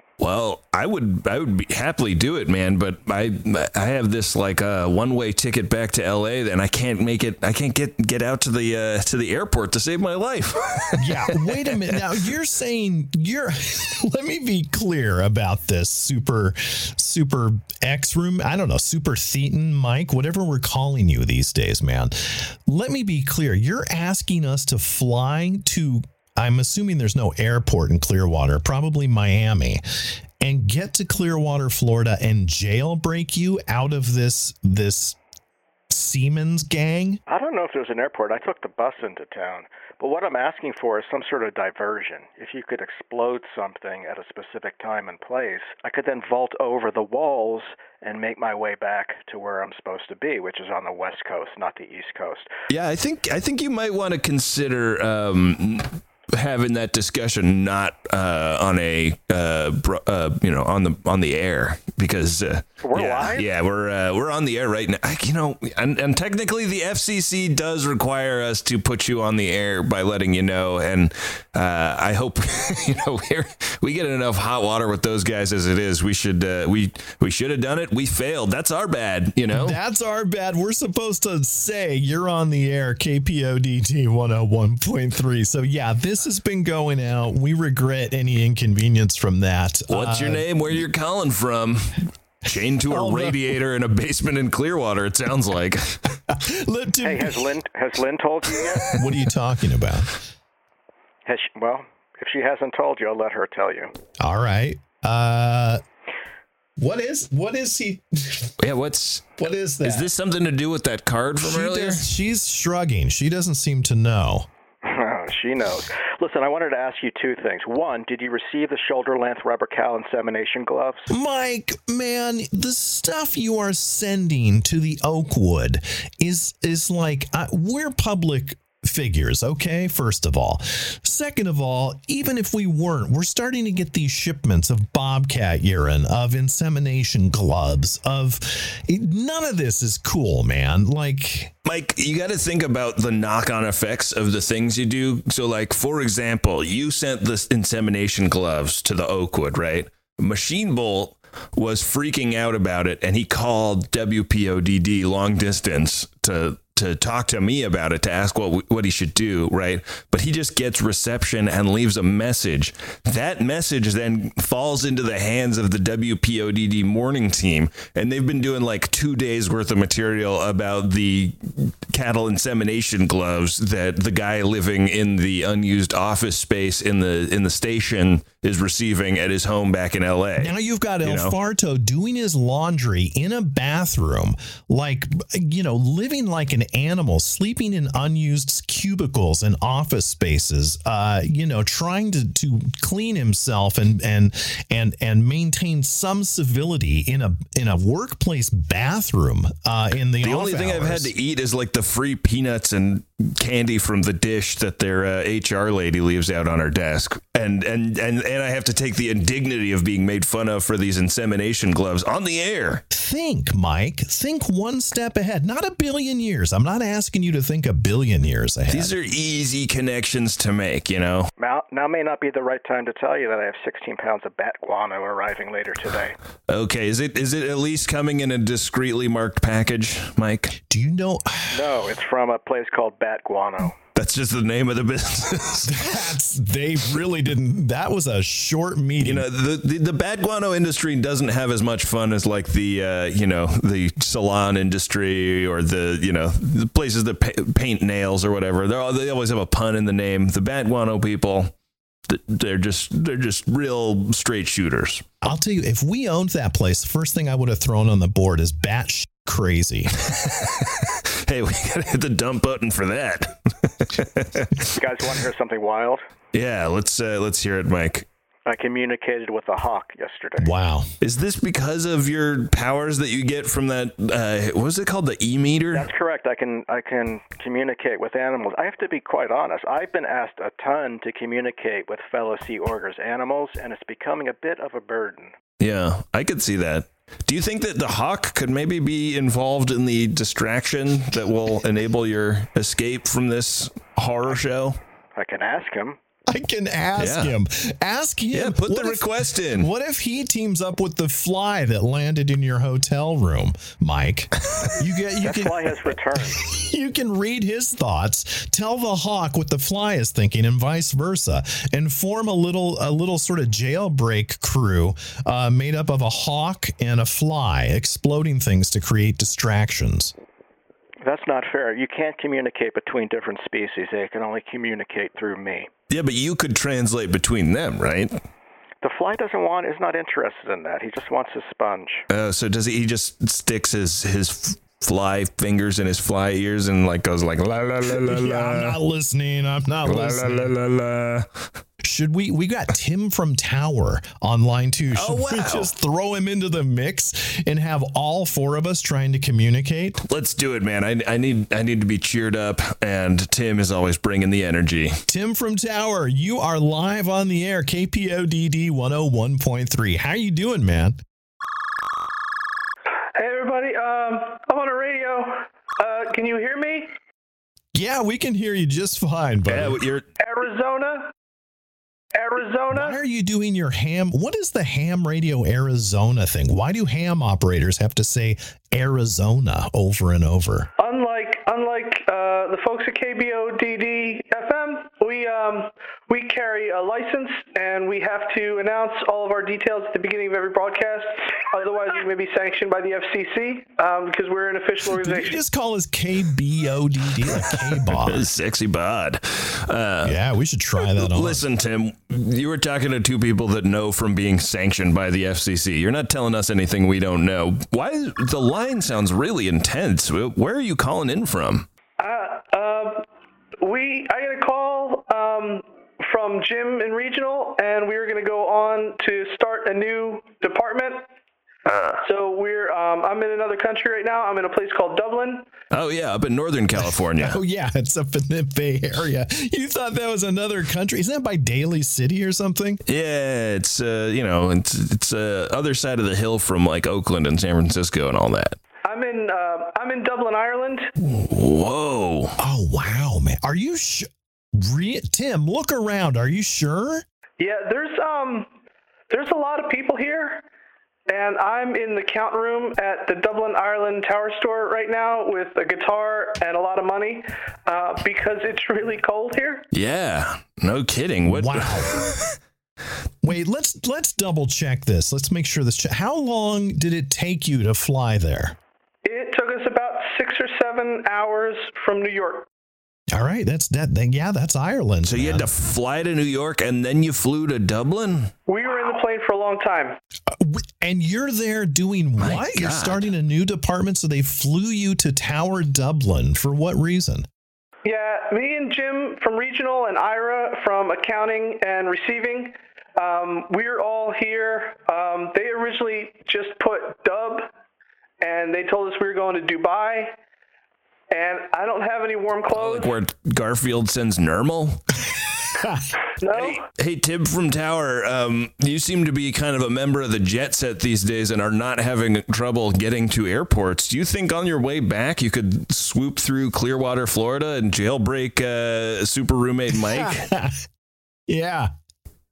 Well, I would I would happily do it, man. But I I have this like uh, one way ticket back to L.A. and I can't make it. I can't get get out to the uh, to the airport to save my life. Yeah, wait a minute. Now you're saying you're let me be clear about this super super X room. I don't know, super Thetan, Mike, whatever we're calling you these days, man. Let me be clear. You're asking us to fly to I'm assuming there's no airport in Clearwater, probably Miami, and get to Clearwater, Florida and jailbreak you out of this this Siemens gang? I don't know if there's an airport. I took the bus into town. But what I'm asking for is some sort of diversion. If you could explode something at a specific time and place, I could then vault over the walls and make my way back to where I'm supposed to be, which is on the west coast, not the east coast. yeah, I think I think you might want to consider um, having that discussion not uh, on a uh, bro, uh, you know on the on the air because uh, We're yeah, live? Yeah, we're uh, we're on the air right now. I, you know, and, and technically the FCC does require us to put you on the air by letting you know. And uh, I hope you know we're, we get enough hot water with those guys as it is. We should uh, we we should have done it. We failed. That's our bad. You know. That's our bad. We're supposed to say you're on the air, KPODD 101.3. So, yeah, this has been going out. We regret any inconvenience from that. What's your Uh, name? Where you're calling from? Chained to a Oh, no. radiator in a basement in Clearwater. It sounds like. let- Hey, has Lynn has Lynn told you yet? what are you talking about? Has she, well, if she hasn't told you, I'll let her tell you. All right. Uh, what is what is he? yeah. What's What is that? is this something to do with that card from She earlier? does- she's shrugging. She doesn't seem to know. She knows. Listen, I wanted to ask you two things. One, did you receive the shoulder length rubber cow insemination gloves? Mike, man, the stuff you are sending to the Oakwood is is like uh, we're public figures, okay? First of all, second of all, even if we weren't, we're starting to get these shipments of bobcat urine, of insemination gloves, of none of this is cool, man. Like Mike, you got to think about the knock on effects of the things you do. So, like, for example, you sent the insemination gloves to the Oakwood, right? Machine Bolt was freaking out about it and he called WPODD long distance to to talk to me about it to ask what what he should do, right? But he just gets reception and leaves a message. That message then falls into the hands of the WPODD morning team, and they've been doing like two days worth of material about the cattle insemination gloves that the guy living in the unused office space in the in the station is receiving at his home back in LA. Now you've got El You know? Farto doing his laundry in a bathroom, like, you know, living like an animal, sleeping in unused cubicles and office spaces, uh, you know, trying to, to clean himself and, and, and, and maintain some civility in a, in a workplace bathroom, uh, in the, The only thing I've had to eat is like the free peanuts and candy from the dish that their uh, HR lady leaves out on her desk, and and and and I have to take the indignity of being made fun of for these insemination gloves on the air. think, Mike, think one step ahead, not a billion years. I'm not asking you to think a billion years ahead. These are easy connections to make, you know. Now, now may not be the right time to tell you that I have 16 pounds of bat guano arriving later today. Okay, is it is it at least coming in a discreetly marked package, Mike? Do you know? No, it's from a place called Bat Guano. That's just the name of the business. That's they really didn't. That was a short meeting. You know, the, the the bad guano industry doesn't have as much fun as like the uh, you know the salon industry or the you know the places that pa- paint nails or whatever. They they always have a pun in the name. The bad guano people, they're just they're just real straight shooters. I'll tell you, if we owned that place, the first thing I would have thrown on the board is bat crazy. Hey, we gotta hit the dump button for that. You guys want to hear something wild? yeah, let's uh, let's hear it, Mike. I communicated with a hawk yesterday. wow. Is this because of your powers that you get from that? Uh, what was it called? The e meter? That's correct. I can I can communicate with animals. I have to be quite honest. I've been asked a ton to communicate with fellow Sea Orgers animals, and it's becoming a bit of a burden. Yeah, I could see that. Do you think that the hawk could maybe be involved in the distraction that will enable your escape from this horror show? I can ask him. I can ask Yeah. him. Ask him. Yeah, put the if- request in. What if he teams up with the fly that landed in your hotel room, Mike? You get you That can fly has returned. you can read his thoughts, tell the hawk what the fly is thinking, and vice versa, and form a little a little sort of jailbreak crew uh, made up of a hawk and a fly, exploding things to create distractions. That's not fair. You can't communicate between different species. They can only communicate through me. Yeah, but you could translate between them, right? The fly doesn't want, is not interested in that. He just wants his sponge. Uh, so does he, he just sticks his his fly fingers in his fly ears and like goes like la la la la Yeah, I'm not listening. I'm not la la listening. la la la. Should we? We got Tim from Tower online too. Should Oh, we wow. just throw him into the mix and have all four of us trying to communicate? Let's do it, man. I, I need I need to be cheered up, and Tim is always bringing the energy. Tim from Tower, you are live on the air, KPODD 101.3. How are you doing, man? Hey everybody, um, I'm on the radio. Uh, can you hear me? Yeah, we can hear you just fine, buddy. Yeah, you're Arizona? Why Arizona? are you doing your ham? What is the ham radio Arizona thing? Why do ham operators have to say Arizona over and over? Unlike unlike uh, the folks at KBODD FM, we um, we carry a license and we have to announce all of our details at the beginning of every broadcast. Otherwise, we may be sanctioned by the FCC um, because we're an official organization. Did you organization. just call us KBODD, like K-Bob? sexy bod. Uh, Yeah, we should try that on. Listen, Tim, you were talking to two people that know from being sanctioned by the FCC. You're not telling us anything we don't know. Why? The line sounds really intense. Where are you calling in from? Uh, um, we I got a call um, from Jim in regional, and we were going to go on to start a new department. So we're um, I'm in another country right now. I'm in a place called Dublin. Oh yeah, up in Northern California. Oh yeah, it's up in the Bay Area. You thought that was another country? Isn't that by Daly City or something? yeah, it's uh, you know, it's it's uh, other side of the hill from like Oakland and San Francisco and all that. I'm in uh, I'm in Dublin, Ireland. Whoa. Oh wow, man. Are you sure? Re- Tim, look around. Are you sure? Yeah, there's um there's a lot of people here. and I'm in the count room at the Dublin, Ireland Tower Store right now with a guitar and a lot of money uh, because it's really cold here. Yeah, no kidding. What? Wow. Wait, let's let's double check this. Let's make sure this. Che- How long did it take you to fly there? It took us about six or seven hours from New York. All right, that's that. Then, yeah, that's Ireland. So you had to fly to New York and then you flew to Dublin? We were in the plane for a long time. Uh, and you're there doing My what? You're starting a new department, so they flew you to Tower Dublin for what reason? Yeah, me and Jim from regional and Ira from accounting and receiving. Um, we're all here. Um, they originally just put Dub, and they told us we were going to Dubai. And I don't have any warm clothes. Like where Garfield sends Nermal? No. Hey, Tim from Tower, um, you seem to be kind of a member of the jet set these days and are not having trouble getting to airports. Do you think on your way back you could swoop through Clearwater, Florida and jailbreak uh, super roommate Mike? Yeah.